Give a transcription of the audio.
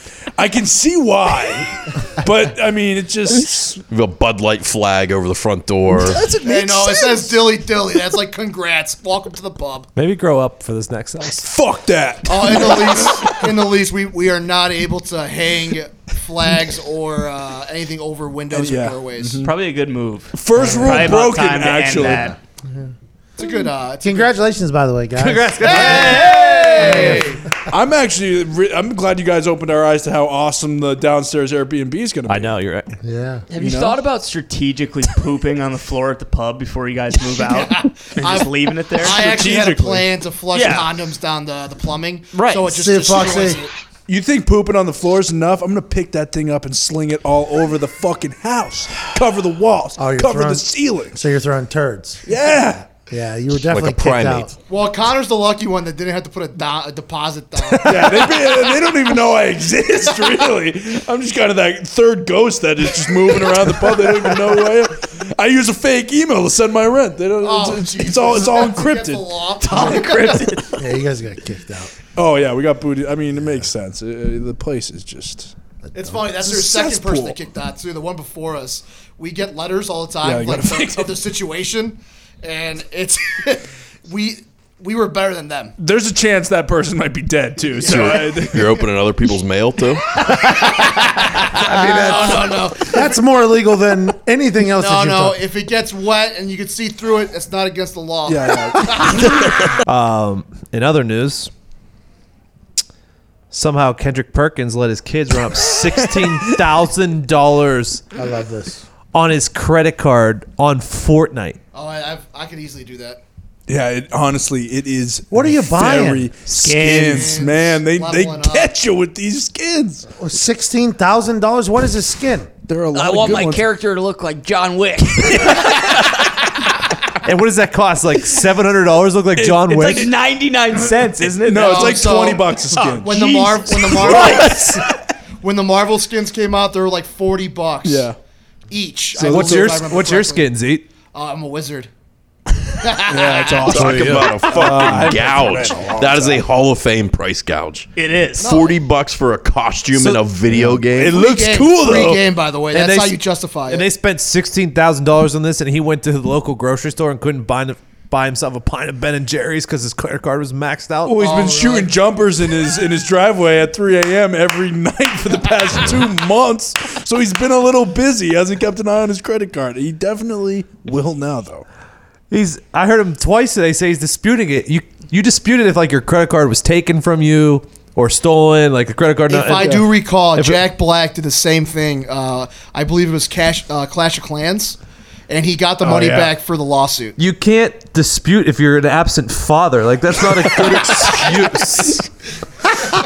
I can see why, but I mean, it just We have a Bud Light flag over the front door. doesn't Hey, make no, uh, it sense. says dilly dilly. That's like congrats. Welcome to the pub. Maybe grow up for this next house. Fuck that. Oh, in the least, in the least, we, we are not able to hang flags or uh, anything over windows Yeah. Mm-hmm. or doorways. Probably a good move. First rule Probably about broken. time to end Actually, that. It's a good. Uh, it's a good- Congratulations, by the way, guys. Congrats. I'm actually re- I'm glad you guys opened our eyes to how awesome the downstairs Airbnb is going to be. I know you're right. Yeah. Have you, know? thought about strategically pooping on the floor at the pub before you guys move out and just I've- leaving it there? I actually had a Strategically. plan to flush Yeah. condoms down the, the plumbing. Right. So it just See, destroys Foxy. it. You think pooping on the floor is enough? I'm gonna pick that thing up and sling it all over the fucking house. Cover the walls. Oh, you're cover throwing- the ceilings. So you're throwing turds. Yeah. Yeah, you were definitely kicked primate. out. Well, Connor's the lucky one that didn't have to put a, do- a deposit down. Yeah, they, they don't even know I exist, really. I'm just kind of that third ghost that is just moving around the pub. They don't even know who I am. I use a fake email to send my rent. They don't. Oh, it's, it's Jesus. all it's all That's against the encrypted. law. Yeah, you guys got kicked out. Oh yeah, we got booted. I mean, it makes sense. Uh, uh, the place is just. It's funny. That's It's a their second person cesspool. that kicked out too. The one before us, we get letters all the Yeah, time you like, gotta fix of, of the situation, and it's we we were better than them. There's a chance that person might be dead too. So I, You're opening other people's mail too. No, no, no, That's more illegal than anything else. no, that you've no. done. If it gets wet and you can see through it, it's not against the law. yeah, yeah. Um, In other news, somehow Kendrick Perkins let his kids run up sixteen thousand dollars I love this. on his credit card on Fortnite. Oh, I, I've, I could easily do that. Yeah, it, honestly, it is. What are you very buying? Skins, Skins. man. They they Leveling up. get you with these skins. Well, Sixteen thousand dollars. What is his skin? There are a lot I of want good my ones. character to look like John Wick. And what does that cost? Like seven hundred dollars? Look like John it's Wick? like 99 cents, isn't it? No, it's like so- twenty bucks a skin. When the Mar- when the Marvel when the Marvel skins came out, they were like forty bucks. yeah, Each. I what's believe, your if I remember What's your correctly. skins eat? Uh, I'm a wizard. Yeah, it's awesome. Talk Yeah. about a fucking Uh, gouge. That is a Hall of Fame price gouge. It is. forty bucks for a costume in a video game. It looks cool though. Free game, by the way. And That's they how s- you justify And it. they spent sixteen thousand dollars on this, and he went to the local grocery store and couldn't buy, buy himself a pint of Ben and Jerry's because his credit card was maxed out. Oh, he's been shooting jumpers in his in his driveway at 3 a.m. every night for the past two months. So he's been a little busy. He hasn't kept an eye on his credit card. He definitely will now, though. He's. I heard him twice today say he's disputing it. You you dispute it if like your credit card was taken from you or stolen, like a credit card. If I do recall, If it- Jack Black did the same thing. Uh, I believe it was Cash, uh, Clash of Clans, and he got the Oh, money yeah. back for the lawsuit. You can't dispute if you're an absent father. Like that's not a good excuse.